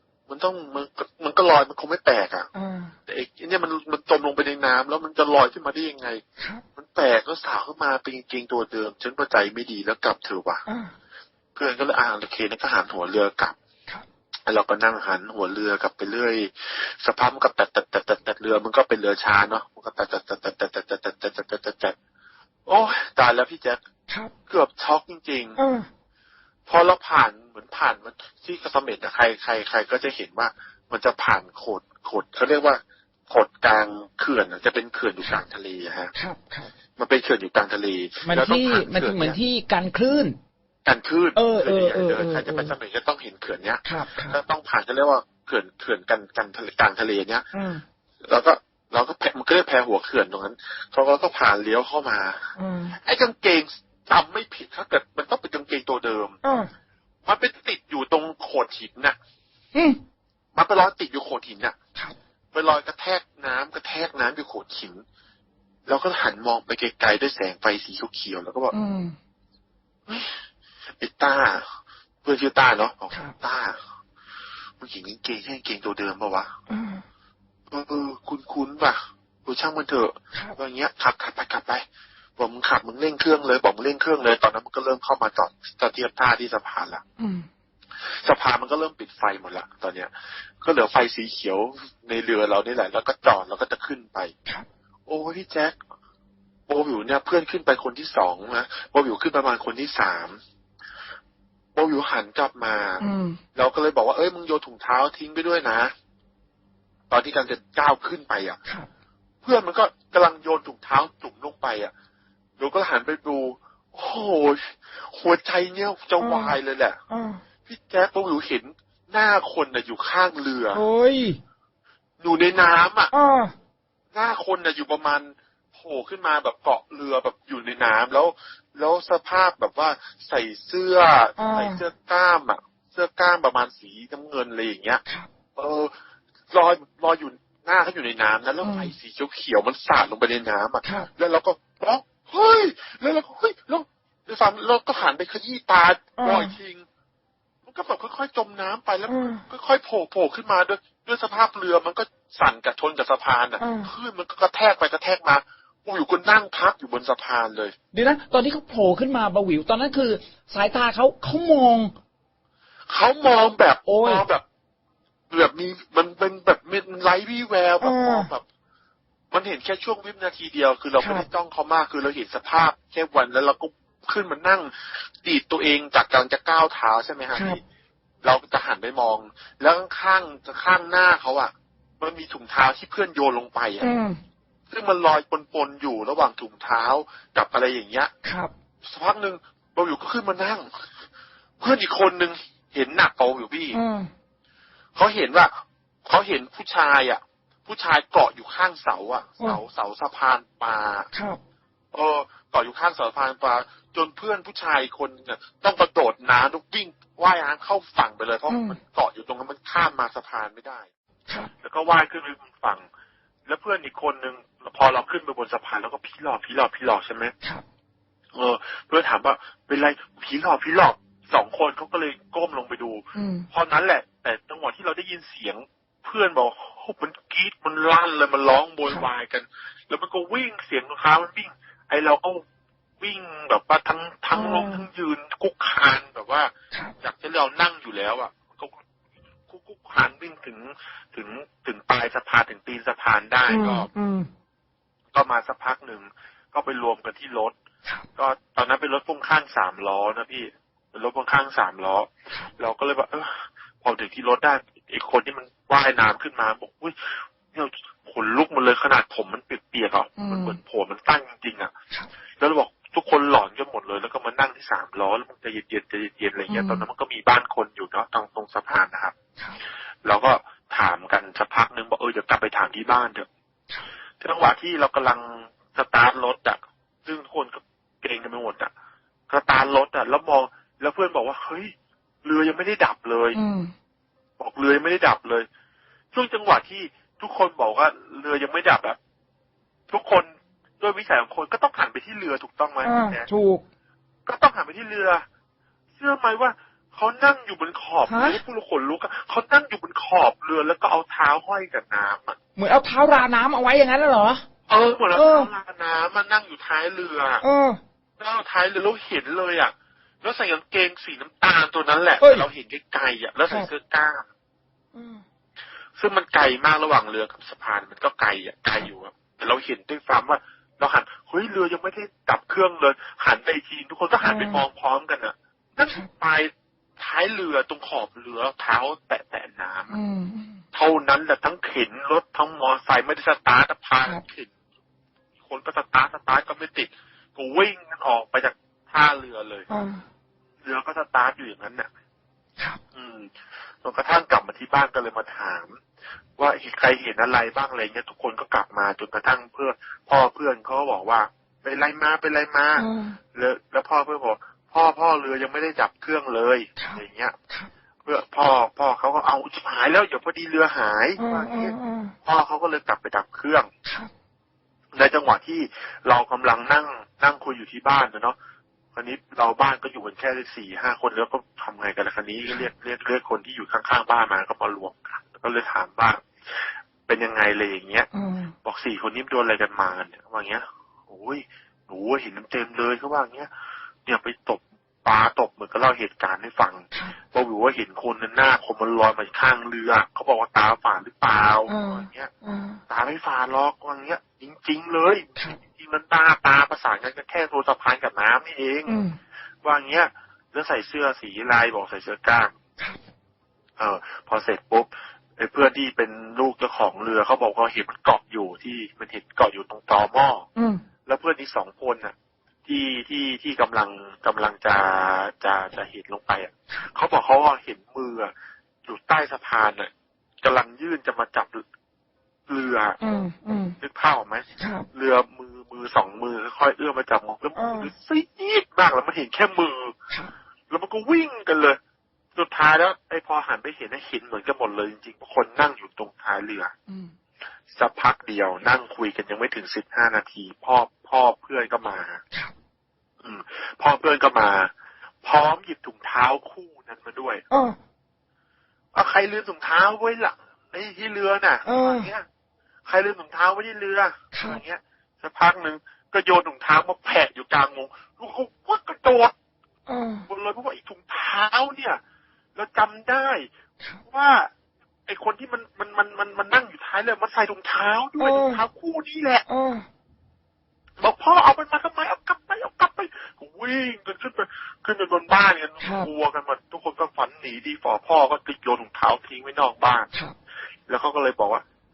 มันต้องมันก็มันก็ลอยมันคงไม่แตกอะเออแต่ไอ้เนี่ยมันมันจมลงไปในน้ำแล้วมันจะลอยขึ้นมาได้ยังไงครับมันแตกแล้วสาวขึ้นมาเป็นกางเกงตัวเดิม ฉันประใจไม่ดีแล้วกลับเถอะว่ะเออเพื่อนก็เลยอ่าโอเคนั่นก็หันหัวเรือกลับครับแล้วเราก็นั่งหันหัวเรือกลับไปเรื่อยสภาพมันก็ตัดตัดตัดตัดตัดเรือมันก็เป็นเรือช้าเนาะมันก็ตัดตัดตัดตัดตัดตัดตัดตัดตัดตัดตัดตัดตัดโอ้ยตายแล้วพี่แจ๊คครับเกือบช็อกจริงเออๆพอเราผ่าน เหมือนผ่านมันที่เสม็ดอะใครใครใครก็จะเห็นว่ามันจะผ่านโขดโขดเขาเรียกว่าโขดกลางเขื่อนอะจะเป็นเขื่อนอยู่กลางทะเลอะฮะครับครับมันเป็นเขื่อนอยู่กลางทะเลมันแล้วต้องที่ผ่านมันเขื่อนเหมือนเนี้ยที่กันคลื่นกันคลื่นเออเออขื่นใหญ่ๆเออเออใครจะไปเสม็ดก็ต้องเห็นเขื่อนเนี้ยครับครัถ้าบต้องผ่านก็เรียกว่าเขื่อนเขื่อนกันกันทะเลกลางทะเลเนี้ยเออแล้วก็เราก็แพมันก็เรียกแพหัวเขื่อนตรงนั้นเขาก็ผ่านเลี้ยวเข้ามาเออไอ้กางเกงจำไม่ผิดถ้าเกิดมันต้องเป็นกางเกงตัวเดิมเออ มันเป็นติดอยู่ตรงโขดหินน่ะอืมมันไปลอยติดอยู่โขดหินน่ะครับไปลอยกระแทกน้ำกระแทกน้ำอยู่โขดหิน แล้วก็หันมองไปไกลๆด้วยแสงไฟสีเขียวๆแล้วก็บอกอืมไอ้ต้าเพื่อนชื่อต้าเนาะบอกครับต้ามึงเห็นกางเกงใช่กางเกงตัวเดิมปะวะเออเออเออคุ้นๆป่ะเออช่างมันเถอะครับก็อย่างเงี้ยขับขับไปขับไป บอกมึงขับมึงเร่งเครื่องเลยบอกมึงเร่งเครื่องเลยตอนนั้นมันก็เริ่มเข้ามาจอดจอดเทียบท่าที่สะพานละอืมสะพานมันก็เริ่มปิดไฟหมดละตอนเนี้ย ก็เหลือไฟสีเขียวในเรือเรานี่แหละ แล้วก็จอดแล้วก็จะขึ้นไปครับโอ้ยพี่แจ็คโบวิวเนี่ยเพื่อนขึ้นไปคนที่สองนะโบวิวขึ้นประมาณคนที่สามโบวิวหันกลับมาอืมเราก็เลยบอกว่าเอ้ยมึงโยนถุงเท้าทิ้งไปด้วยนะ ตอนที่กำลังจะก้าวขึ้นไปอะครับเพื่อนมันก็กำลังโยนถุงเท้าจุ่มลงไปอะ เราก็หันไปดูโอ้โหหัวใจเนี่ยจะวายเลยแหละเออพี่แจ๊คผมอยู่เห็นหน้าคนน่ะอยู่ข้างเรือโอ้ยอยู่ในน้ำอะเออหน้าคนน่ะอยู่ประมาณโผล่ขึ้นมาแบบเกาะเรือแบบอยู่ในน้ำแล้ว แล้วสภาพแบบว่าใส่เสื้ออ่าใส่เสื้อกล้ามอะ เสื้อกล้ามประมาณสีน้ำเงินอะไรอย่างเงี้ยครับเออลอยลอยอยู่หน้าเขาอยู่ในน้ำนะแล้วอืมไฟสีเขียวๆมันสาดลงไปในน้ำอะครับแล้วเราก็ร้อง เฮ้ย แล้วเราก็เฮ้ยแล้วด้วยความเราก็หันไปขยี้ตาอ่าบ่อยทิ้งมันก็แบบค่อยๆจมน้ำไปแล้วอืมค่อยๆโผล่โผล่ขึ้นมาด้วยด้วยสภาพเรือมันก็สั่นกับชนกับสะพานอะอ่าคลื่นมันก็กระแทกไปกระแทกมากูอยู่ก็นั่งพักอยู่บนสะพานเลยเดี๋ยวนะตอนที่เขาโผล่ขึ้นมาบาหวิว ตอนนั้นคือ สายตาเขาเขามองเขามองแบบโอ้ยมองแบบแบบมีมันเป็นแบบมันไร้วี่แววแบบอ่ามมองแบบ มันเห็นแค่ช่วงวินาทีเดียว คือเราครับไม่ได้จ้องเขามากคือเราเห็นสภาพแค่วันแล้วเราก็ขึ้นมานั่ง ดีดตัวเองจากกำลังจะก้าวเท้าใช่ไหมฮะครับพี่เราจะหันไปมอง แล้วข้างๆข้างหน้าเขาอะ มันมีถุงเท้าที่เพื่อนโยนลงไปอะอืมซึ่งมันลอยปนๆอยู่ระหว่างถุงเท้ากับอะไรอย่างเงี้ย ครับสักพักหนึ่งเบาอยู่ก็ขึ้นมานั่ง เพื่อนอีกคนหนึ่งเห็นหนักเบาอยู่พี่อืมเขาเห็นว่าเขาเห็นผู้ชายอะ ผู้ชายเกาะอยู่ข้างเสาอะ เสาเสาสะพานปลาครับ เออเกาะอยู่ข้างเสาสะพานปลาจนเพื่อนผู้ชายคนเนี่ยต้องกระโดดน้ำต้องวิ่งว่ายน้ำเข้าฝั่งไปเลยเพราะอืมมันเกาะอยู่ตรงนั้นมันข้ามมาสะพานไม่ได้ครับแล้วก็ว่ายขึ้นไปบนฝั่ง แล้วเพื่อนอีกคนหนึ่งพอเราขึ้นไปบนสะพานแล้วก็พี่หลอกพี่หลอกพี่หลอกใช่ไหมครับเออ เพื่อนถามว่าเป็นไรผีหลอกผีหลอกสองคนเขาก็เลยก้มลงไปดูอืมพอนั้นแหละ แต่จังหวะที่เราได้ยินเสียง เพื่อนบอกโอ้โหมันกรีดมันลั่นเลยมันร้องโวยวายกัน แล้วมันก็วิ่งเสียงรองเท้ามันวิ่ง ไอเราก็วิ่งแบบว่าทั้งทั้งลงทั้งยืนกุกคานแบบว่าครับจากที่เรานั่งอยู่แล้วอะก็กุกกุกคานวิ่งถึงถึงถึงปลายสะพานถึงตีนสะพานได้อืมก็อืมก็มาสักพักหนึ่งก็ไปรวมกันที่รถครับก็ตอนนั้นเป็นรถพ่วงข้างสามล้อนะพี่เป็นรถพ่วงข้างสามล้อ เราก็เลยว่าเออ พอถึงที่รถได้ไอ้คนที่มันว่ายน้ำขึ้นมาบอกอุ้ยเนี่ยขนลุกมันเลยขนาดผมมันเปียกๆอะอืมมันเหมือนผมมันตั้งจริงๆอะครับแล้วเราบอกทุกคนหลอนกันหมดเลย แล้วก็มานั่งที่สามล้อแล้วมันใจะเย็นๆใจะเย็นๆอะไรเงี้ยอืมตอนนั้นมันก็มีบ้านคนอยู่เนาะตรงตรงสะพานนะครับครับเราก็ถามกันสักพักนึงบอกเออเดี๋ยวกลับไปถามที่บ้านเถอะจังหวะที่เรากำลังสตาร์ทรถอะซึ่งทุกคนก็เกรงกันไปหมดอะก็ตารถอะแล้วมองแล้วเพื่อนบอกว่าเฮ้ยเรือยัง ไม่ได้ดับเลยอืมบอกเรือยังไม่ได้ดับเลย ช่วงจังหวะที่ทุกคนบอกว่าเรือยังไม่ดับแบบทุกคนด้วยวิสัยของคนก็ต้องหันไปที่เรือถูกต้องไหมอ่าแจ๊คถูก ก็ต้องหันไปที่เรือ เชื่อไหมว่าเขานั่งอยู่บนขอบฮะเรือผู้ขนลุกอะเขานั่งอยู่บนขอบเรือแล้วก็เอาเท้าห้อยกับน้ำอะเหมือนเอาเท้าราน้ำเอาไว้อย่างนั้นแล้วเหรอเออเหมือนเอาเออเท้าลาน้ำมานั่งอยู่ท้ายเรือ เออนั่งท้ายเรือแล้วเห็นเลยอะ แล้วใส่กางเกงสีน้ำตาลตัวนั้นแหละเอ้ย แต่เราเห็นไกลๆอะแล้วใส่ครับเสื้อกล้าม อืมซึ่งมันไกลมากระหว่างเรือกับสะพานมันก็ไกลอะไกลอยู่อะแต่เราเห็นด้วยความว่า เราหันเฮ้ยเรือยังไม่ได้ดับเครื่องเลยหันไปอีกทีทุกคนก็หันไปมองพร้อมกันอะนั่นคือปลายท้ายเรือตรงขอบเรือเท้าแตะแตะน้ำอะอืม เท่านั้นแหละทั้งเข็นรถทั้งมอไซค์ไม่ได้สตาร์ทแต่พาครับ เข็นคนก็สตาร์ทสตาร์ทก็ไม่ติด ก็วิ่งกันออกไปจาก ท่าเรือเลยอ่าเรือก็สตาร์ทอยู่อย่างนั้นน่ะครับ อืมจนกระทั่งกลับมาที่บ้านก็เลยมาถาม ว่าเห็นใครเห็นอะไรบ้างอะไรเงี้ยทุกคนก็กลับมาจนกระทั่งเพื่อนพ่อเพื่อนเขาก็บอกว่าเป็นไรมาเป็นไรมาอ่าแล้วแล้วพ่อเพื่อนบอกพ่อพ่อเรือยังไม่ได้ดับเครื่องเลยครับอย่างเงี้ยครับเพื่อพ่อพ่อเขาก็เอาชิบหายแล้วเดี๋ยวพอดีเรือหายอ่าว่าอย่างอ่าเงี้ยอ่าพ่อเขาก็เลยกลับไปดับเครื่องครับในจังหวะที่เรากำลังนั่งนั่งคุยอยู่ที่บ้านนะเนาะ คราวนี้เราบ้านก็อยู่กันแค่สี่ห้าคนแล้วก็ทำไงกันล่ะคราวนี้ก็เรียกเรียกเรียกคนที่อยู่ข้างๆบ้านมาก็มารวมกันแล้วก็เลยถามว่าเป็นยังไงเลยอย่างเงี้ยอืมบอกสี่คนนี้โดนอะไรกันมาเนี่ยว่าอย่างเงี้ยโอ้ยหนูเห็นเต็มๆเลยเขาว่าอย่างเงี้ยเนี่ยไปตบปลาตบเหมือนกับเล่าเหตุการณ์ให้ฟังครับบอกอยู่ว่าเห็นคนนั้นหน้าคนมันลอยมาข้างเรือ เขาบอกว่าตาฝาดหรือเปล่าว่าอย่างเงี้ยอ่าตาไม่ฝาดหรอกว่าอย่างเงี้ย จริง ๆ เลยครับจริงๆ มันตาตาประสานกันก็แค่ตัวสะพานกับน้ำนี่เองอืมว่าอย่างเงี้ยแล้วใส่เสื้อสีลายบอกใส่เสื้อกล้ามครับเออ พอเสร็จปุ๊บไอ้เพื่อนที่เป็นลูกเจ้าของเรือเขาบอกว่าเห็นมันเกาะอยู่ที่มันเห็นเกาะอยู่ตรงตอหม้ออืมแล้วเพื่อนอีกสองคนน่ะ ที่ที่ที่กำลังกำลังจะจะจะเห็นลงไปอะเขาบอกเขาว่าเห็นมืออะอยู่ใต้สะพานน่ะกำลังยื่นจะมาจับ เรืออืมอืมนึกภาพออกไหมครับเรือมือมือสองมือค่อยๆเอื้อมมาจับมือแล้วมือเออซีดมากแล้วมันเห็นแค่มือครับแล้วมันก็วิ่งกันเลย สุดท้ายแล้วไอ้พอหันไปเห็นน่ะเห็นเหมือนกันหมดเลยจริงๆคนนั่งอยู่ตรงท้ายเรืออืมสักพักเดียวนั่งคุยกันยังไม่ถึงสิบห้านาที พ่อพ่อเพื่อนก็มาครับอืมพ่อเพื่อนก็มา พร้อมหยิบถุงเท้าคู่นั้นมาด้วยอ๋อเอาใครลืมถุงเท้าไว้ล่ะไอ้ที่เรือน่ะเอออย่างเงี้ย ใครลืมถุงเท้าไว้ที่เรือครับอย่างเงี้ยสักพักหนึ่งก็โยนถุงเท้ามาแผะอยู่กลางวงลูกเขาว่ากระโดดอ๋อบนเลยเพราะว่าไอ้ถุงเท้าเนี่ยเราจำได้ครับว่าไอ้คนที่มันมันมันมันมันนั่งอยู่ท้ายเรือมันใส่ถุงเท้าด้วยเออถุงเท้าคู่นี้แหละอ๋อบอกพ่อเอามันมาทำไมเอากลับไปเอากลับไปวิ่งกันขึ้นไปขึ้นไปบนบ้านกันกลัวกันหมดทุกคนก็ฝันหนีดีฝ่อพ่อก็ติดโยนถุงเท้าทิ้งไว้นอกบ้านครับแล้วเขาก็เลยบอกว่า